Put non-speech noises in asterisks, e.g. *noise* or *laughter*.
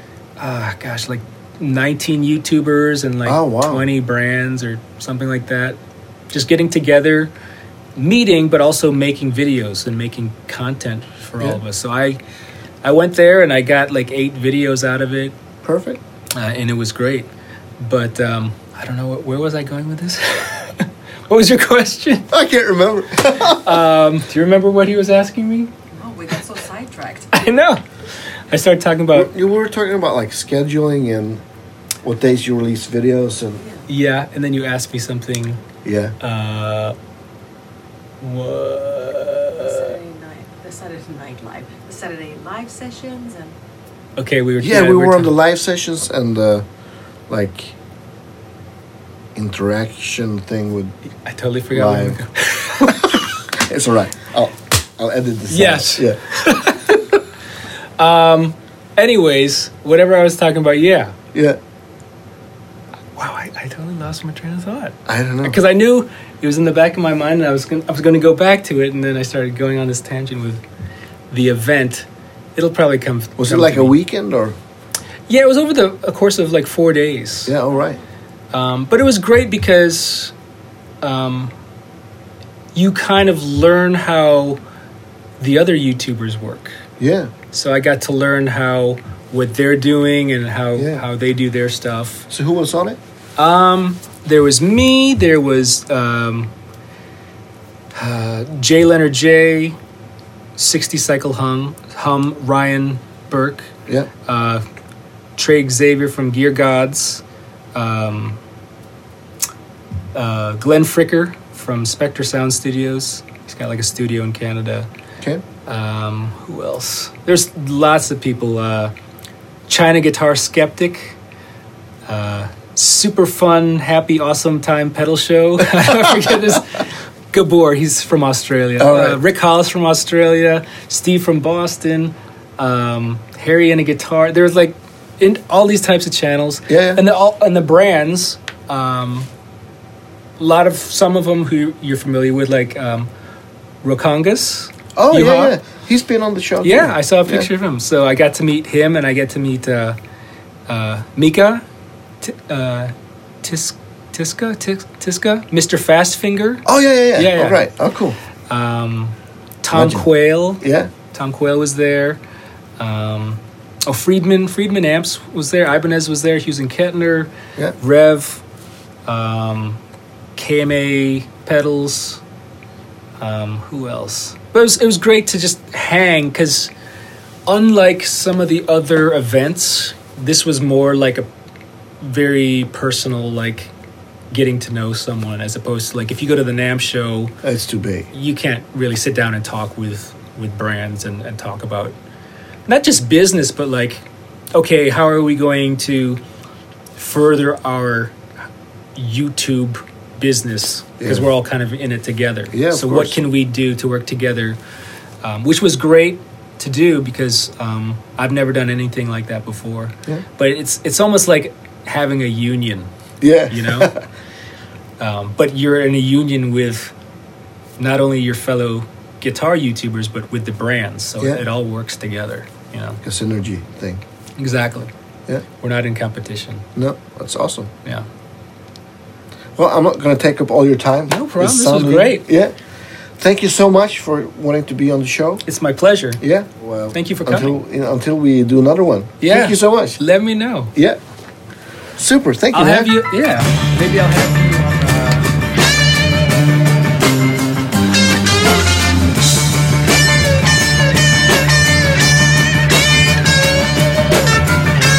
ah, gosh, like 19 YouTubers and like Oh, wow. 20 brands or something like that. Just getting together, meeting, but also making videos and making content for all Yeah. of us. So I, I went there and I got like eight videos out of it, Perfect. uh, and it was great. But um, I don't know what, where was I going with this. *laughs* what was your question? I can't remember. *laughs* Um, do you remember what he was asking me? *laughs* No, Oh, we got so sidetracked. I know. I started talking about you were talking about like scheduling and what days you release videos and yeah, and then you asked me something. yeah. Uh, what? Saturday night, the Saturday night live, the Saturday live sessions, and Okay, we were Yeah, we were on the talking- live sessions and the like interaction thing with. *laughs* I totally forgot. where we live. were going. It's all right. I'll I'll edit this. out. Yes. Yeah. Um, Anyways, whatever I was talking about, yeah. Yeah. Wow, I, I totally lost my train of thought. I don't know. because I knew it was in the back of my mind, and I was gonna, I was going to go back to it, and then I started going on this tangent with the event. It'll probably come. was it come like to a me. weekend or? Yeah, it was over the a course of like four days. Yeah. All right. Um, but it was great because um, you kind of learn how the other YouTubers work. Yeah. So I got to learn how what they're doing and how Yeah. how they do their stuff. So who was on it? Um, there was me. There was um, uh, J. Leonard J. Sixty Cycle Hum, Hum Ryan Burke, Yeah. uh, Trey Xavier from Gear Gods, um, uh, Glenn Fricker from Spectre Sound Studios. He's got like a studio in Canada. Okay. Um, who else? There's lots of people. Uh, China Guitar Skeptic. Uh, super fun, happy, awesome time pedal show. *laughs* I forget this. Gabor, he's from Australia. All right. Uh, Rick Hollis from Australia. Steve from Boston. Um, Harry and a guitar. There's like in all these types of channels. Yeah, yeah. And the all and the brands. Um, a lot of some of them who you're familiar with, like um, Rokongas. Oh You yeah, are? yeah. He's been on the show. Yeah, too. I saw a Yeah. picture of him. So I got to meet him, and I get to meet uh, uh, Mika, t- uh, Tis- Tiska, Tis- Tiska, Mr. Fastfinger, Oh yeah, yeah, yeah. Yeah, All yeah. right. Oh cool. um, Tom Legend. Quayle. Yeah. Tom Quayle was there. Um, oh, Friedman, Friedman Amps was there. Ibanez was there. Hughes and Kettner, Yeah. Rev, um, KMA pedals. Um, who else? But it was, it was great to just hang because, unlike some of the other events, this was more like a very personal, like getting to know someone, as opposed to like if you go to the NAM show, That's too big. you can't really sit down and talk with with brands and, and talk about not just business but like okay how are we going to further our youtube business because Yeah. we're all kind of in it together Yeah, of so what course. can we do to work together um, which was great to do because um, i've never done anything like that before Yeah. but it's it's almost like having a union Yeah. you know um, but you're in a union with not only your fellow guitar youtubers but with the brands so Yeah. it all works together you know a synergy thing. exactly Yeah. we're not in competition No, that's awesome. yeah Well, I'm not going to take up all your time. No problem. It This was sounded- great. Yeah. Thank you so much for wanting to be on the show. it's my pleasure Yeah. Well, Thank you for until, coming. Until we do another one. Yeah. Thank you so much. let me know Yeah. Super. Thank you. i'll have man. you yeah maybe i'll have you